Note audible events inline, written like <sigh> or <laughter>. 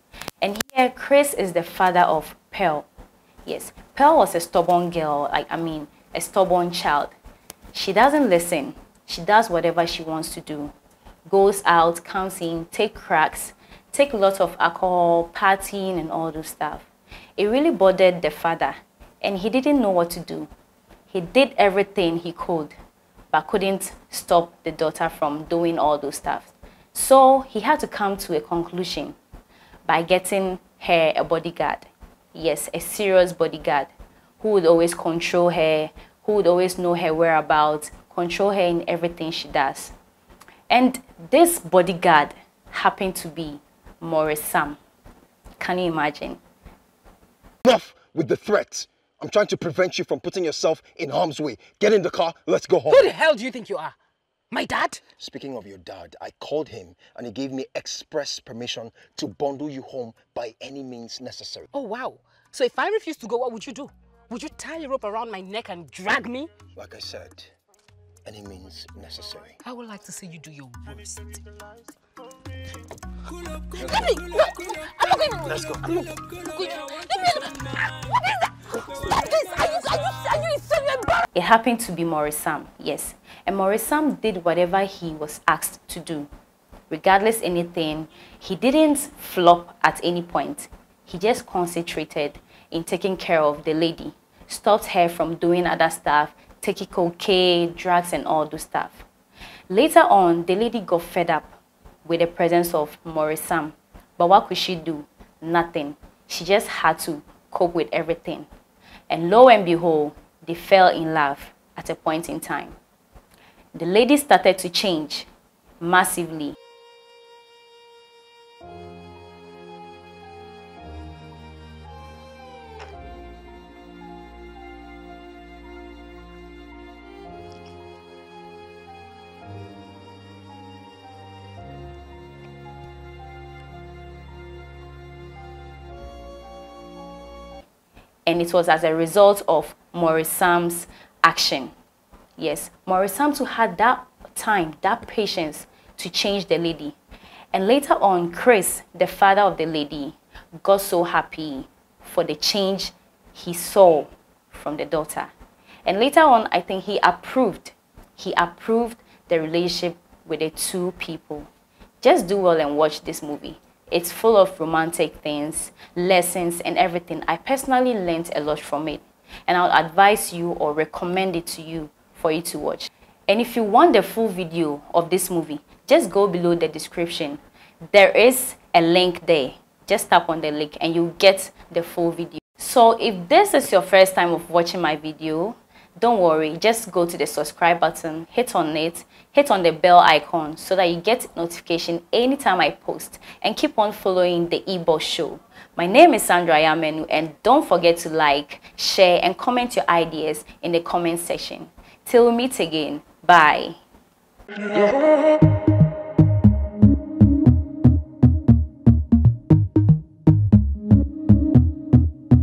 And here, Chris is the father of Pearl. Yes, Pearl was a stubborn girl, like, I mean, a stubborn child. She doesn't listen. She does whatever she wants to do. Goes out, comes in, take cracks, take lots of alcohol, partying, and all those stuff. It really bothered the father, and he didn't know what to do. He did everything he could, but couldn't stop the daughter from doing all those stuff. So he had to come to a conclusion by getting her a bodyguard. Yes, a serious bodyguard who would always control her, who would always know her whereabouts, control her in everything she does. And this bodyguard happened to be Maurice Sam. Can you imagine? Enough with the threats. I'm trying to prevent you from putting yourself in harm's way. Get in the car, let's go home. Who the hell do you think you are? My dad? Speaking of your dad, I called him and he gave me express permission to bundle you home by any means necessary. Oh, wow. So if I refuse to go, what would you do? Would you tie a rope around my neck and drag me? Like I said, any means necessary. I would like to see you do your worst. Let me! No, I'm not going Let's go. I'm not going What is that? Stop this! Are you, are you, are you so embarrassed? It happened to be Maurice Sam, yes. And Maurice Sam did whatever he was asked to do. Regardless anything, he didn't flop at any point. He just concentrated in taking care of the lady, stopped her from doing other stuff, taking cocaine, drugs and all those stuff. Later on, the lady got fed up with the presence of Maurice Sam. But what could she do? Nothing. She just had to cope with everything. And lo and behold, they fell in love at a point in time. The lady started to change massively. And it was as a result of Maurice Sam's action. Yes, Maurice Sam too had that time, that patience to change the lady. And later on, Chris, the father of the lady, got so happy for the change he saw from the daughter. And later on, I think he approved. He approved the relationship with the two people. Just do well and watch this movie. It's full of romantic things, lessons, and everything. I personally learned a lot from it, and I'll advise you or recommend it to you for you to watch. And if you want the full video of this movie, just go below the description. There is a link there. Just tap on the link and you'll get the full video. So if this is your first time of watching my video, don't worry, just go to the subscribe button, hit on it, hit on the bell icon so that you get notification anytime I post and keep on following the eBoss show. My name is Sandra Yamenu and don't forget to like, share and comment your ideas in the comment section. Till we meet again, bye. <laughs>